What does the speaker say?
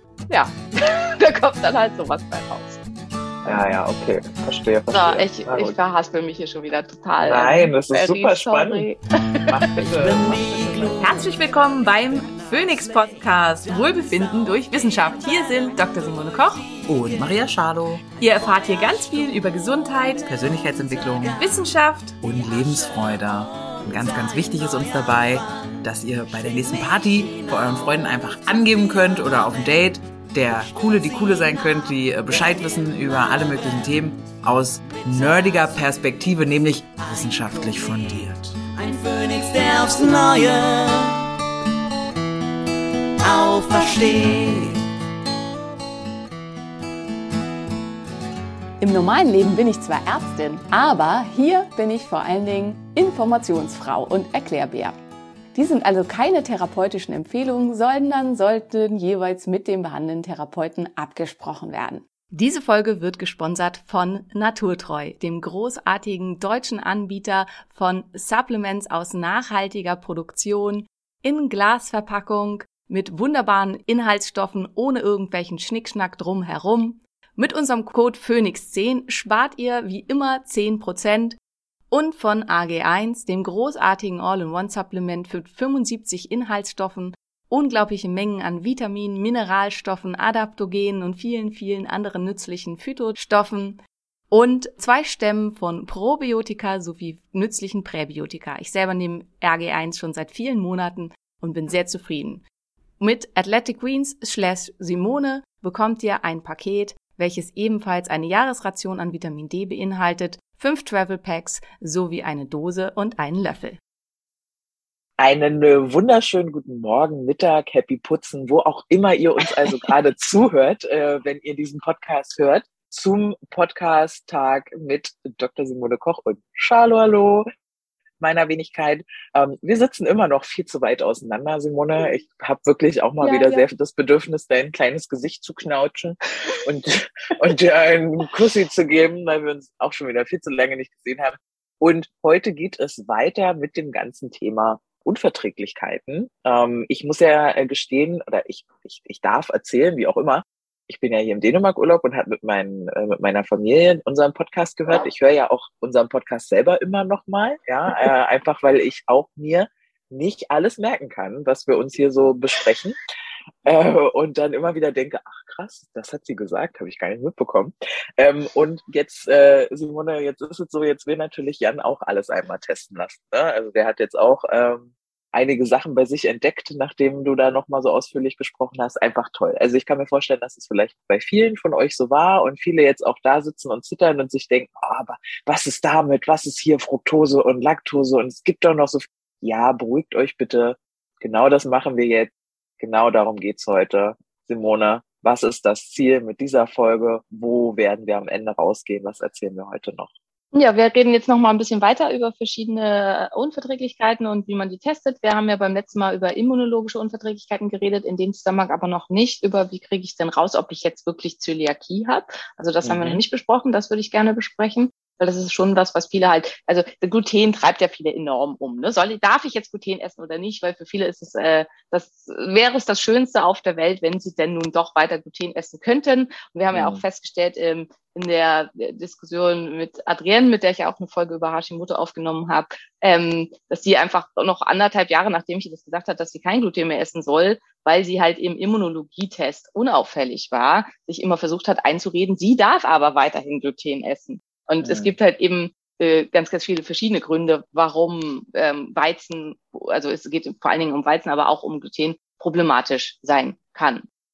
ja, da kommt dann halt sowas bei raus. Ja, ja, okay. Verstehe, verstehe. So, ich, ich verhaspel mich hier schon wieder total. Nein, das ist super spannend. Mach bitte. Herzlich willkommen beim Phoenix Podcast Wohlbefinden durch Wissenschaft. Hier sind Dr. Simone Koch und Maria Schalow. Ihr erfahrt hier ganz viel über Gesundheit, Persönlichkeitsentwicklung, Wissenschaft und Lebensfreude. Und ganz, ganz wichtig ist uns dabei, dass ihr bei der nächsten Party bei euren Freunden einfach angeben könnt oder auf ein Date, der Coole, die Coole sein könnt, die äh, Bescheid wissen über alle möglichen Themen aus nerdiger Perspektive, nämlich wissenschaftlich fundiert. Ein Phönix, der aufs Neue aufersteht. Im normalen Leben bin ich zwar Ärztin, aber hier bin ich vor allen Dingen Informationsfrau und Erklärbär. Die sind also keine therapeutischen Empfehlungen, sondern sollten jeweils mit dem behandelnden Therapeuten abgesprochen werden. Diese Folge wird gesponsert von Naturtreu, dem großartigen deutschen Anbieter von Supplements aus nachhaltiger Produktion in Glasverpackung mit wunderbaren Inhaltsstoffen ohne irgendwelchen Schnickschnack drumherum. Mit unserem Code Phoenix10 spart ihr wie immer 10% und von AG1, dem großartigen All-in-One-Supplement für 75 Inhaltsstoffen, unglaubliche Mengen an Vitaminen, Mineralstoffen, Adaptogenen und vielen, vielen anderen nützlichen Phytostoffen und zwei Stämmen von Probiotika sowie nützlichen Präbiotika. Ich selber nehme RG1 schon seit vielen Monaten und bin sehr zufrieden. Mit Athletic Greens slash Simone bekommt ihr ein Paket, welches ebenfalls eine Jahresration an Vitamin D beinhaltet fünf Travel Packs sowie eine Dose und einen Löffel. Einen äh, wunderschönen guten Morgen, Mittag, Happy Putzen, wo auch immer ihr uns also gerade zuhört, äh, wenn ihr diesen Podcast hört, zum Podcast-Tag mit Dr. Simone Koch und Schalo, hallo meiner Wenigkeit. Ähm, wir sitzen immer noch viel zu weit auseinander, Simone. Ich habe wirklich auch mal ja, wieder ja. sehr das Bedürfnis, dein kleines Gesicht zu knautschen und, und dir einen Kussi zu geben, weil wir uns auch schon wieder viel zu lange nicht gesehen haben. Und heute geht es weiter mit dem ganzen Thema Unverträglichkeiten. Ähm, ich muss ja äh, gestehen, oder ich, ich, ich darf erzählen, wie auch immer, ich bin ja hier im Dänemark-Urlaub und habe mit, meinen, äh, mit meiner Familie unseren Podcast gehört. Ich höre ja auch unseren Podcast selber immer noch mal, ja, äh, einfach weil ich auch mir nicht alles merken kann, was wir uns hier so besprechen. Äh, und dann immer wieder denke, ach krass, das hat sie gesagt, habe ich gar nicht mitbekommen. Ähm, und jetzt, äh, Simone, jetzt ist es so, jetzt will natürlich Jan auch alles einmal testen lassen. Ne? Also der hat jetzt auch ähm, einige Sachen bei sich entdeckt, nachdem du da nochmal so ausführlich gesprochen hast. Einfach toll. Also ich kann mir vorstellen, dass es vielleicht bei vielen von euch so war und viele jetzt auch da sitzen und zittern und sich denken, oh, aber was ist damit? Was ist hier Fructose und Laktose? Und es gibt doch noch so viel. Ja, beruhigt euch bitte. Genau das machen wir jetzt. Genau darum geht's heute. Simone, was ist das Ziel mit dieser Folge? Wo werden wir am Ende rausgehen? Was erzählen wir heute noch? Ja, wir reden jetzt noch mal ein bisschen weiter über verschiedene Unverträglichkeiten und wie man die testet. Wir haben ja beim letzten Mal über immunologische Unverträglichkeiten geredet, in dem Zusammenhang aber noch nicht über, wie kriege ich denn raus, ob ich jetzt wirklich Zöliakie habe. Also das mhm. haben wir noch mhm. nicht besprochen, das würde ich gerne besprechen. Weil das ist schon was, was viele halt, also Gluten treibt ja viele enorm um. Ne? Soll, darf ich jetzt Gluten essen oder nicht? Weil für viele ist es, äh, das wäre es das Schönste auf der Welt, wenn sie denn nun doch weiter Gluten essen könnten. Und wir haben mhm. ja auch mhm. festgestellt, ähm, in der Diskussion mit Adrienne, mit der ich ja auch eine Folge über Hashimoto aufgenommen habe, ähm, dass sie einfach noch anderthalb Jahre, nachdem ich das gesagt hat, dass sie kein Gluten mehr essen soll, weil sie halt im Immunologietest unauffällig war, sich immer versucht hat einzureden, sie darf aber weiterhin Gluten essen. Und mhm. es gibt halt eben äh, ganz, ganz viele verschiedene Gründe, warum ähm, Weizen, also es geht vor allen Dingen um Weizen, aber auch um Gluten, problematisch sein kann.